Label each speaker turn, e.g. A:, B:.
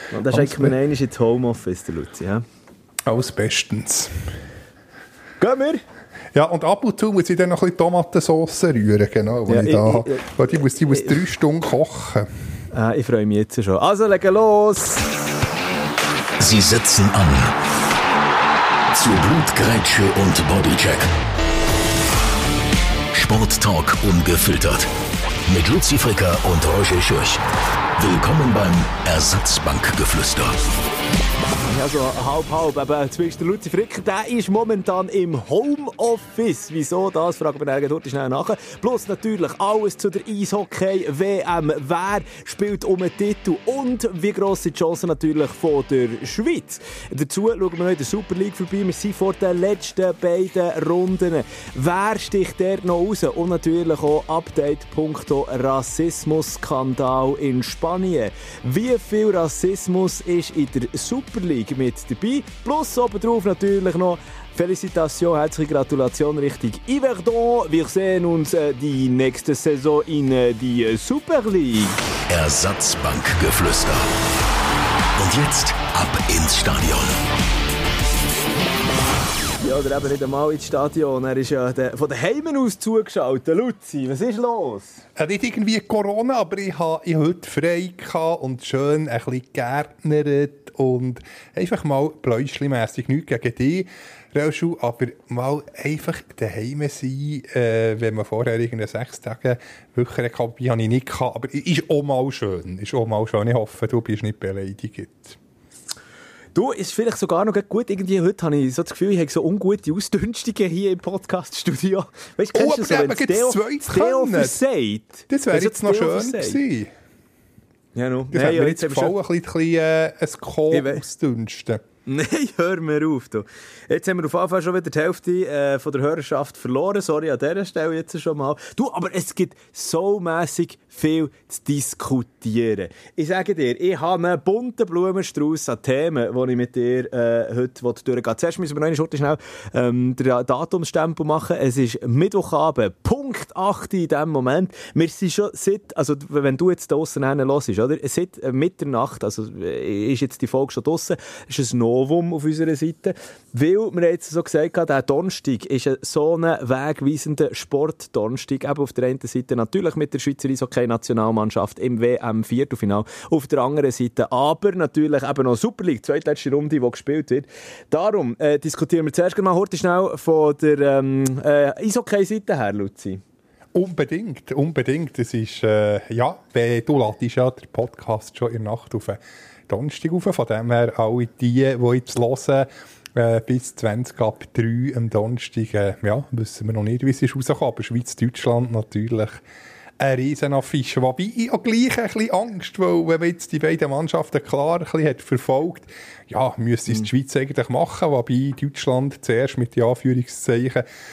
A: Und dann schenken wir einen ins Homeoffice, der Luzi. Ja?
B: Alles bestens.
A: Gehen wir?
B: Ja, und ab und zu muss ich dann noch ein bisschen Tomatensauce rühren, genau, weil ja, ich, ich da, ich, weil die muss, die muss drei Stunden kochen.
A: Ah, ich freue mich jetzt schon. Also, legen los!
C: Sie setzen an. Zu Blutgrätsche und Bodycheck. Sporttalk ungefiltert. Mit Luzi Fricker und Roger Schürch. Willkommen beim Ersatzbankgeflüster.
A: Also halb, halb. Aber zumindest der Luzi Fricker, der ist momentan im Homeoffice. Wieso das? Fragen wir dann dort schnell nach. Plus natürlich alles zu der Eishockey-WM. Wer spielt um den Titel? Und wie gross sind die Chancen natürlich von der Schweiz? Dazu schauen wir noch in der Super League vorbei. Wir sind vor den letzten beiden Runden. Wer sticht der noch raus? Und natürlich auch Update punkto Rassismus-Skandal in Spanien. Wie viel Rassismus ist in der Super League? Mit dabei. Plus obendrauf natürlich noch Felicitation, herzliche Gratulation richtig Yverdon. Wir sehen uns äh, die nächste Saison in äh, die Super League.
C: Ersatzbankgeflüster. Und jetzt ab ins Stadion.
A: Ja, oder eben nicht einmal ins Stadion. Er ist ja de, von den Heimen aus zugeschaut. Luzi, was ist los?
B: Äh, nicht irgendwie Corona, aber ich hatte heute frei und schön ein bisschen gärtnert und einfach mal bläuschlimässig nichts gegen dich. Relschuh, aber mal einfach daheim sein, äh, wenn man vorher irgendeine sechs Tage Woche Kabine habe ich nicht gehabt, aber ist auch mal schön, ist auch mal schön. Ich hoffe, du bist nicht beleidigt.
A: Du, ist vielleicht sogar noch gut. Irgendwie heute habe ich so das Gefühl, ich habe so ungute Ausdünstungen hier im Podcast-Studio.
B: Weißt du, kennst oh, du so, wenn Theo versagt? Das wäre jetzt noch schön gewesen. Ja, no. Das hey, hat mir jetzt gefallen, ein bisschen, äh, ein Kohl ausdünsten.
A: Nein, hör mir auf. Du. Jetzt haben wir auf Fall schon wieder die Hälfte äh, von der Hörerschaft verloren. Sorry an dieser Stelle jetzt schon mal. Du, aber es gibt so mässig viel zu diskutieren. Ich sage dir, ich habe einen bunten Blumenstrauß an Themen, die ich mit dir äh, heute durchgehe. Zuerst müssen wir noch eine Schurte schnell ähm, den Datumstempel machen. Es ist Mittwochabend, Punkt 8 in diesem Moment. Wir sind schon seit, also wenn du jetzt draussen hörst, oder? Seit äh, Mitternacht, also äh, ist jetzt die Folge schon draussen, ist ein Novum auf unserer Seite. Weil wir jetzt so gesagt haben, der Donnerstag ist so ein wegweisender Sport-Donnerstag. Eben auf der einen Seite natürlich mit der Schweizer Eishockey Nationalmannschaft im WM-Viertelfinal. Auf der anderen Seite aber natürlich eben noch Super League, zweitletzte Runde, die gespielt wird. Darum äh, diskutieren wir zuerst mal heute schnell von der ähm, äh, Eishockey-Seite her, Luzi.
B: Unbedingt, unbedingt. Das ist, äh, ja, du ladest ja den Podcast schon in der Nacht auf Donnerstag auf. Von dem her, alle die, die jetzt hören, äh, bis 20 ab 3 am Donnerstag, äh, ja, wissen wir noch nicht, wie es ist rausgekommen, aber Schweiz-Deutschland natürlich eine riesen Affische. Wobei ich auch gleich ein bisschen Angst, weil wenn man jetzt die beiden Mannschaften klar ein bisschen hat verfolgt, ja, müsste es die mhm. Schweiz eigentlich machen, wobei Deutschland zuerst mit den Anführungszeichen